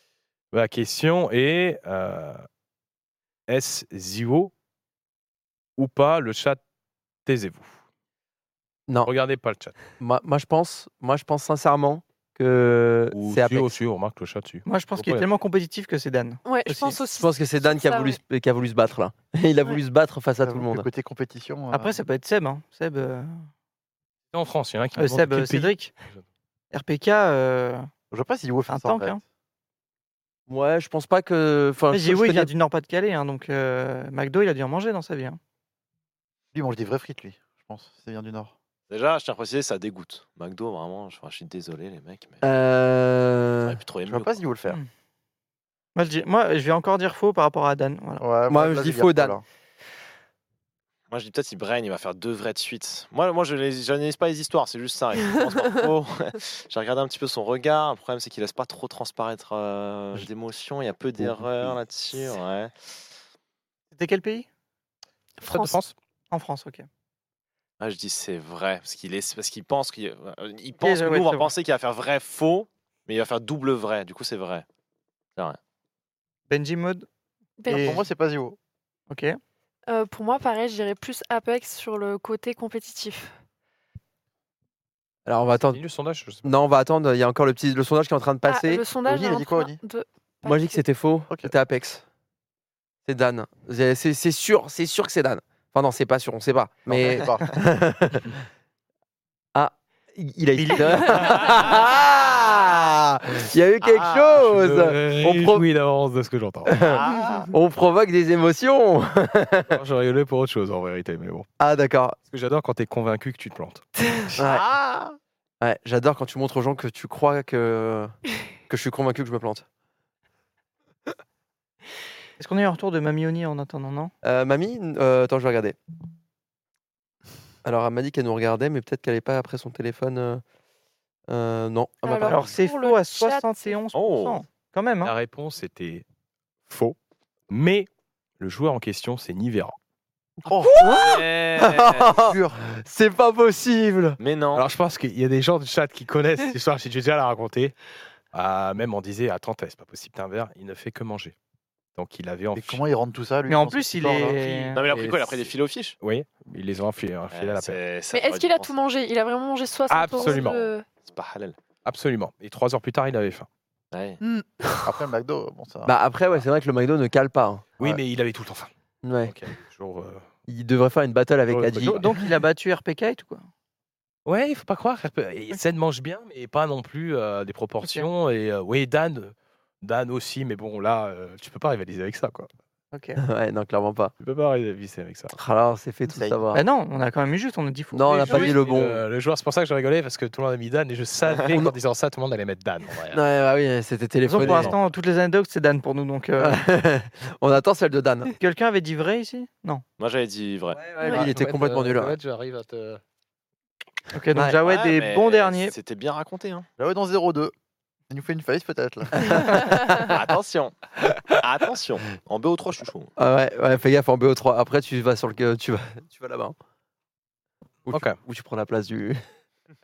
La question est euh, est-ce Zio ou pas le chat Taisez-vous. Non. Regardez pas le chat. Moi, moi, je pense, moi, je pense sincèrement que Ou Euh, si, c'est Apex. oh, si, on remarque le chat dessus. Moi, je pense qu'il est Pourquoi tellement compétitif que c'est Dan. Ouais, je Aussi. pense Je aussi. pense que c'est Dan qui a, Ça, voulu, qui a voulu se battre là. Et il a voulu se battre face à J'avoue tout le que monde. Côté compétition. euh, Après, ça peut être Seb. hein. Seb, euh, C'est en France, il y en a un Ah, qui euh, invente Seb quel euh, pays Cédric. RPK, euh, Je sais pas si WoW fait un ça. en tank. fait. Hein. Ouais, je pense pas que. Enfin, Après, je- Jio, je il vient connais- du Nord-Pas-de-Calais. hein, donc, euh, McDo, il a dû en manger dans sa vie. hein. Lui, il mange des vraies frites, lui, je pense. C'est bien du Nord. Déjà, je tiens à préciser, ça dégoûte. McDo, vraiment, je, enfin, je suis désolé, les mecs, mais Euh, j'aurais pu trouver Je mieux. vois pas si vous le faire. Mm. Moi je, dis- moi, je vais encore dire faux par rapport à Dan. voilà. Ouais, Mmh. Moi, je là, dis vais dire faux, faux, Dan. là. Moi, je dis peut-être si Brain, il va faire deux vraies de suite. Moi, moi je les- j'analyse pas les histoires, c'est juste ça. Il commence par faux. J'ai regardé un petit peu son regard. Le problème, c'est qu'il laisse pas trop transparaître euh, d'émotions. Il y a peu d'erreurs là-dessus. Ouais. C'était quel pays Stade de France. France En France, ok. Ah, je dis c'est vrai parce qu'il est parce qu'il pense qu'il euh, il pense que ouais, nous on va c'est vrai. penser qu'il va faire vrai faux, mais il va faire double vrai. Du coup, c'est vrai. Benji Mode, Ben, Pour moi, c'est pas Zio. ok. euh, pour moi, pareil, je dirais plus Apex sur le côté compétitif. Alors, on va attendre. Continue le sondage, je sais pas. Non, on va attendre. Il y a encore le petit le sondage qui est en train de Ah, passer. le sondage Oli, est il a en dit quoi, train Oli de Moi, je dis que passer. c'était faux. Ok. C'était Apex. C'est Dan. C'est c'est- c'est sûr, c'est sûr que c'est Dan. Enfin, non, c'est pas sûr, on sait pas. Non, Mais je sais pas. il il a eu. Ah Il y a eu quelque Ah, chose. Je Oh, on me pro- réjouis d'avance de ce que j'entends. On provoque des émotions. J'aurais eu pour autre chose en vérité, mais bon. Ah, d'accord. Parce que j'adore quand t'es convaincu que tu te plantes. Ouais. Ouais, j'adore quand tu montres aux gens que tu crois que, que je suis convaincu que je me plante. Est-ce qu'on a eu un retour de Mamioni en attendant, non Euh, mamie, euh, attends, je vais regarder. Alors, elle m'a dit qu'elle nous regardait, mais peut-être qu'elle n'est pas après son téléphone. euh, euh, non. elle m'a pas- Alors, Alors, c'est pour faux le à chat, c'est 71%. Oh. Quand même, Ah, hein. La réponse était faux, mais le joueur en question, c'est Nivera. Ah, Oh, Mais, dur. C'est pas possible mais non. Alors je pense qu'il y a des gens du chat qui connaissent cette histoire, j'ai déjà la raconter. Ah, même on disait, attends, t'as- c'est pas possible, t'as un verre, il ne fait que manger. Donc il avait Mais enfui. comment il rentre tout ça, lui Mais en dans plus, ce il corps, là est. hein. non mais il a pris Et quoi Il a pris des fils aux fiches Oui, ils les ont enfilés, enfilés à la pelle. Mais est-ce qu'il a tout mangé Il a vraiment mangé 60 euros Absolument. de- C'est pas halal. Absolument. Et trois heures plus tard, il avait faim. Ouais. Mm. Après le McDo, bon, ça. Bah après, ouais, c'est vrai que le McDo ne cale pas. hein. Oui, Ouais. mais il avait tout le temps faim. Ouais. Donc, il y avait toujours, euh, Il devrait faire une battle avec Ouais, Adji. bah, Do- Donc, il a battu RPK et tout, quoi. Ouais, il faut pas croire. Sen mange bien, mais pas non plus euh, des proportions. Et euh, oui, Dan, Dan aussi, mais bon, là, euh, tu peux pas rivaliser avec ça, quoi. Ok. ouais, non, clairement pas. Tu peux pas rivaliser avec ça. Alors, on s'est fait tout Ça y est. savoir. Bah non, on a quand même eu juste, on a dit faux. Non, on Et n'a pas oui, dit Ah, le bon. Euh, le joueur, c'est pour ça que je rigolais parce que tout le monde a mis Dan et je savais qu'en disant ça, tout le monde allait mettre Dan. en vrai. Ouais, bah oui, c'était De toute façon, téléphoné. pour l'instant, toutes les anecdotes, c'est Dan pour nous. Donc, euh, Ah. on attend celle de Dan. quelqu'un avait dit vrai ici Non. Moi j'avais dit vrai. lui, Ah, il était complètement nul, hein. ouais. euh, J'arrive à te. Ok, donc Ouais. Jawed Ouais, est mais bon dernier. C'était bien raconté. Hein. Là, ouais, dans 0-2. Il nous fait une face, peut-être, là. Ah, Attention. Attention. En BO3, je suis chaud. Ah ouais, ouais, fais gaffe en BO3. Après, tu vas sur le, tu vas, tu vas là-bas. hein. Ou, tu- Ok. ou tu prends la place du.